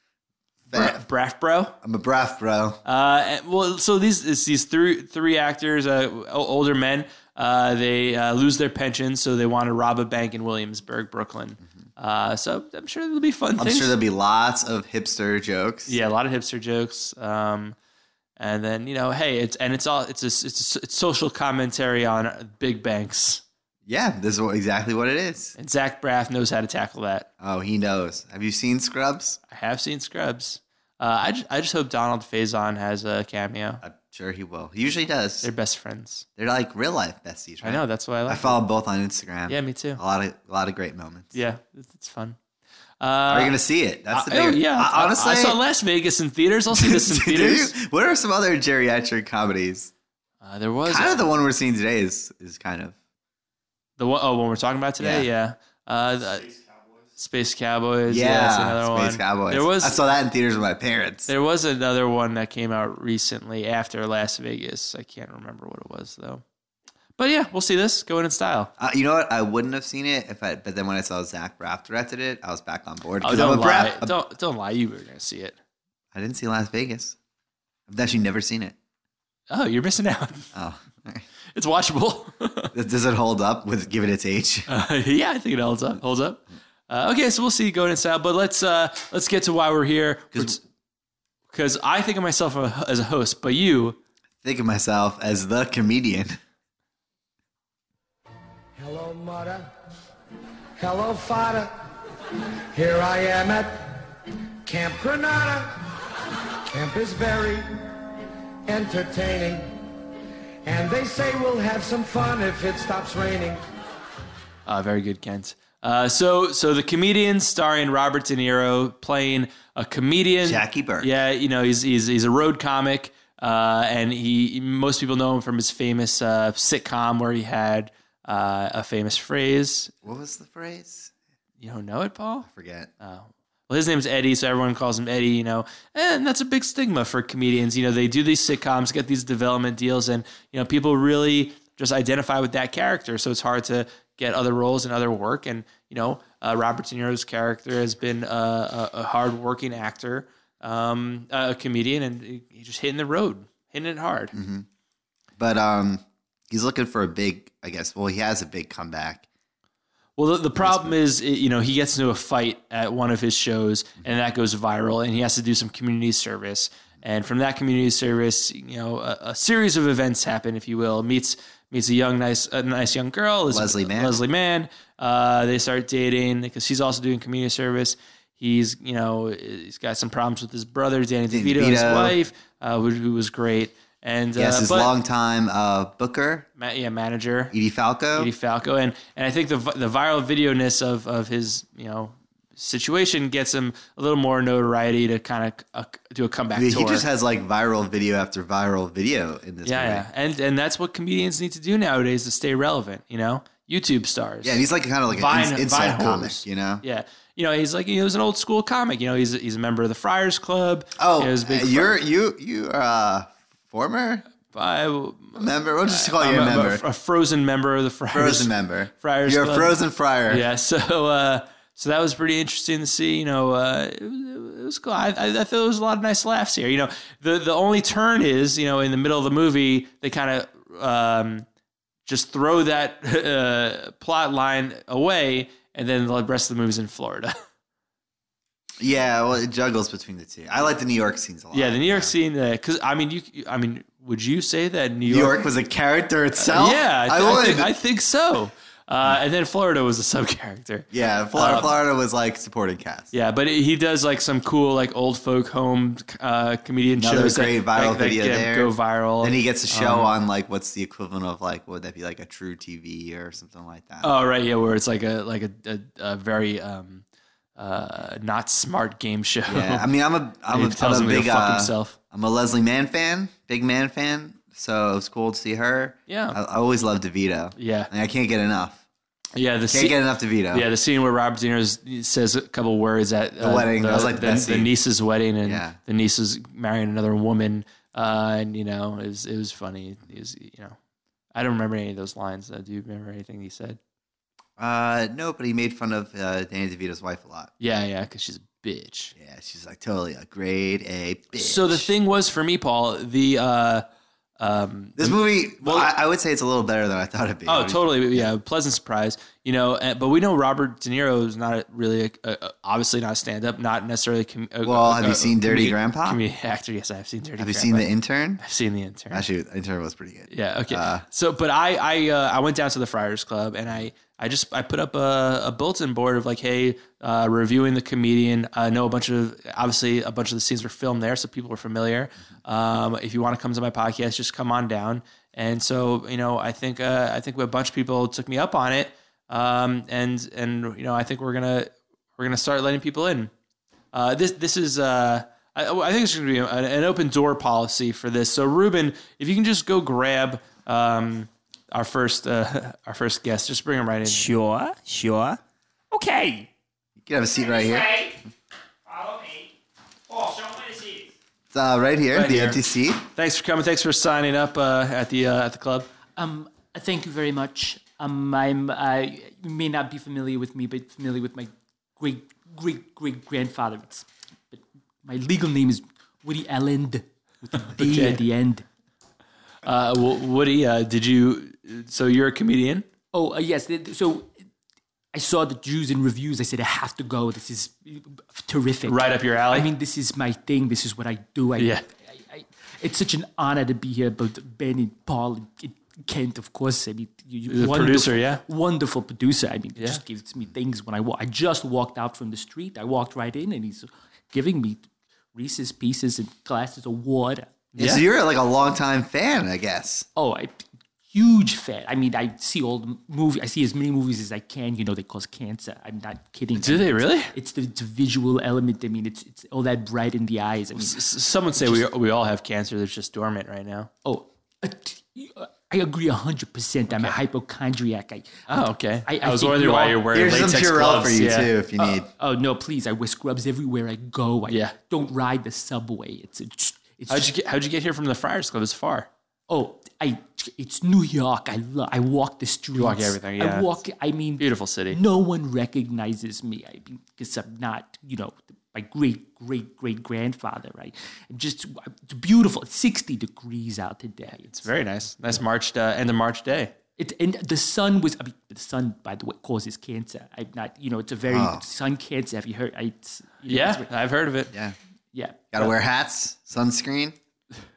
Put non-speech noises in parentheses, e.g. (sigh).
Bra- Braff bro. I'm a braff, bro. Uh, and- well, so these it's these three three actors, uh, o- older men, uh, they uh, lose their pensions, so they want to rob a bank in Williamsburg, Brooklyn. Uh, so I'm sure it'll be fun. Mm-hmm. I'm things. sure there'll be lots of hipster jokes. yeah, a lot of hipster jokes. Um, and then you know, hey, it's and it's all it's a, it's a, it's social commentary on uh, big banks, Yeah, this is what, exactly what it is. and Zach Braff knows how to tackle that. Oh, he knows. Have you seen Scrubs? I have seen Scrubs. Uh, I, just, I just hope Donald Faison has a cameo. I'm sure he will. He usually does. They're They're, best friends. like real life besties, right? I know that's why I I like. follow them both on Instagram. it. Yeah, me too. A lot of a lot of great moments. Yeah, it's it's fun. Uh, Are you gonna see it? That's the I- oh, bigger. yeah. I- Uh, honestly, I, saw (laughs) Las Vegas in theaters. I'll see this in do theaters. you- what are some other geriatric comedies? Uh, there was Kind of the one we're seeing today is is kind of the one, oh, one we're talking about today. Yeah. Uh, the, Space Cowboys. Yeah, that's another Space one. Cowboys. There was I saw that in theaters with my parents. there was another one that came out recently after Las Vegas. I can't remember what it was though. But yeah, we'll see this going in style. Uh, you know what? I wouldn't have seen it if I. But then when I saw Zach Braff directed it, I was back on board. Oh, 'cause I'm don't a lie! Braff- Don't don't lie. You were gonna see it. I didn't see Las Vegas. I've actually never seen it. Oh, you're missing out. (laughs) Oh, (laughs) all right. It's watchable. (laughs) does does it hold up with given its age? Uh, (laughs) yeah, I think it holds up. Holds up. Uh, okay, so we'll see going in style. But let's uh, let's get to why we're here 'Cause- because I think of myself as a host, but you Think of myself as the (laughs) comedian. Hello, mother. Hello, father. Here I am at Camp Granada. Camp is very entertaining. And they say we'll have some fun if it stops raining. Uh, very good, Kent. Uh, so, so the comedian starring Robert De Niro playing a comedian, Jackie Burke. Yeah, you know he's he's, he's a road comic, uh, and he most people know him from his famous uh, sitcom where he had uh, a famous phrase. What was the phrase? You don't know it, Paul? Forget. Uh, Well, his name's Eddie, so everyone calls him Eddie, you know, and that's a big stigma for comedians. You know, they do these sitcoms, get these development deals, and, you know, people really just identify with that character. So it's hard to get other roles and other work. And, you know, uh, Robert De Niro's character has been uh, a, a hardworking actor, um, a comedian, and he- he's just hitting the road, hitting it hard. But um, he's looking for a big. I guess. Well, he has a big comeback. Well, the, the problem is, i- you know, he gets into a fight at one of his shows, and that goes viral, and he has to do some community service. And from that community service, you know, a, a series of events happen, if you will. Meets meets a young, nice, a nice young girl, is- Leslie Mann. Leslie Mann. Uh, they start dating because she's also doing community service. He's, you know, he's got some problems with his brother, Danny Danny DeVito, and his DeVito. wife, uh, who, who was great. And Yes, uh, his but- longtime uh, booker, ma- yeah, manager. Edie Falco. Eddie Falco, and and I think the vi- the viral videoness of of his you know situation gets him a little more notoriety to kind of uh, do a comeback I mean, tour. he just has like viral video after viral video in this yeah, movie. yeah, and and that's what comedians need to do nowadays to stay relevant. You know, YouTube stars. Yeah, and he's like kind of like Vine- an ins- inside Vine comic, hoes. you know. yeah. You know, he's like he was an old school comic. You know, he's he's a member of the Friars Club. Oh, you know, he's a big uh, you're you you uh former I, member. We'll just call am you a a, member. a frozen member of the Friars. frozen member. Friars You're Club. a frozen friar. (laughs) Yeah, so uh, so that was pretty interesting to see. You know, uh, it, was, it was cool. I, I, I thought there was a lot of nice laughs here. You know, the the only turn is you know in the middle of the movie they kind of um, just throw that (laughs) uh, plot line away, and then the rest of the movie's in Florida. (laughs) Yeah, well, it juggles between the two. I like the New York scenes a lot. yeah, the New York scene. Because I mean, you, you- I mean, would you say that New New York? Uh, York was a character itself. yeah, I, I, th- I would. think, I think so. Uh, and then Florida was a sub character. yeah, Florida, Florida was like supporting cast. Um, Yeah, but he does like some cool like old folk home uh, comedian Another shows great that, viral that- that video get- there. go viral. Then he gets a show um, on like what's the equivalent of like what would that be like a True TV or something like that. oh right, yeah, where it's like a like a, a, a very um, uh, not smart game show. Yeah, I mean, I'm a I'm He a, tells him I'm a to go big fuck uh, himself. I'm a Leslie Mann fan, big Mann fan. So it was cool to see her. Yeah. I, I always loved DeVito. Yeah. Like, I can't get enough. (laughs) yeah, the Can't scene- get enough DeVito. yeah the scene where Robert De Niro says a couple words at the wedding. the, That was, like, the the, best the scene. niece's wedding, and Yeah. the niece is marrying another woman, uh, and you know it was it was funny. It was you know I don't remember any of those lines. Uh, do you remember anything he said? Uh, no, but he made fun of uh, Danny DeVito's wife a lot. Yeah, yeah, because she's a bitch. Yeah, she's like totally a grade A bitch. So the thing was for me, Paul, the uh, um, This movie, Well- well, I, I would say it's a little better than I thought it'd be. oh, totally, yeah, pleasant surprise, you know. and- But we know Robert De Niro is not a- really, a, a, a- obviously not a stand up, not necessarily. a Com- a- Well, a- have you a- seen Dirty comedic- Grandpa? Comedic actor, yes, I've seen Dirty. Have you Grandpa. seen The Intern? I've seen the intern. Actually, The Intern was pretty good. Yeah. Okay. Uh, so, but I I uh, I went down to the Friars Club and I I just I put up a, a bulletin board of like, hey, uh, reviewing the comedian. I know a bunch of obviously a bunch of the scenes were filmed there, so people were familiar. Um, if you want to come to my podcast, just come on down. And so you know, I think uh, I think a bunch of people took me up on it. Um, and and you know, I think we're gonna we're gonna start letting people in. Uh, this this is uh, I, I think it's going to be an, an open door policy for this. So Ruben, if you can just go grab um, our (laughs) first uh, our first guest, just bring him right in. Sure, sure. Okay. can have a seat right here. Say, follow me. Paul, show them where the seat is. It's uh, right here, Right the here. empty seat. Thanks for coming. Thanks for signing up uh, at the uh, at the club. Um, thank you very much. Um, I'm. I you may not be familiar with me, but familiar with my great great great grandfather. It's, but my legal name is Woody Allen with a D Okay. at the end. Uh, Wo- Woody, uh, did you? So you're a comedian. Oh uh, yes. th- So I saw the Jews in reviews. I said I have to go. This is terrific. Right up your alley? I mean, this is my thing. This is what I do. I, Yeah. I, I, it's such an honor to be here. But Ben and Paul and K- Kent, of course. I mean, you, you- The wonderful- producer, yeah. wonderful producer. I mean, it just gives me things when I walk. I just walked out from the street. I walked right in, and he's giving me Reese's Pieces and glasses of water. Yeah. So you're like a longtime fan, I guess. Oh, I huge fan. I mean, I see all the movie. I see as many movies as I can. You know, they cause cancer. I'm not kidding. Do they really? It's the, it's the visual element. I mean, it's it's all that bright in the eyes. I mean, S- Some would say we we all have cancer. That's just dormant right now. oh, uh, t- uh, I agree hundred percent. I'm a hypochondriac. I, Oh, okay. I, I- I was think wondering we why all- you're wearing Here's some latex Purell gloves. for you yeah. Uh, too, if you need. oh no, please! I wear scrubs everywhere I go. I Yeah. don't ride the subway. It's it's, it's How'd you get How'd you get here from the Friars Club? It's far. oh, I it's New York. I love. I walk the streets. everything, I yeah. walk. I mean, Beautiful city. No one recognizes me. I mean, because I'm not, you know, my great great great grandfather. Right? I'm just it's beautiful. It's 60 degrees out today. It's Very nice. Nice March uh, end of March day. it, and the sun was. I mean, the sun, by the way, causes cancer. I'm not, you know, it's a very sun cancer. Have you heard? I, it's, you know, it's Oh. Yeah, re- I've heard of it. Yeah. yeah. Gotta wear hats, sunscreen.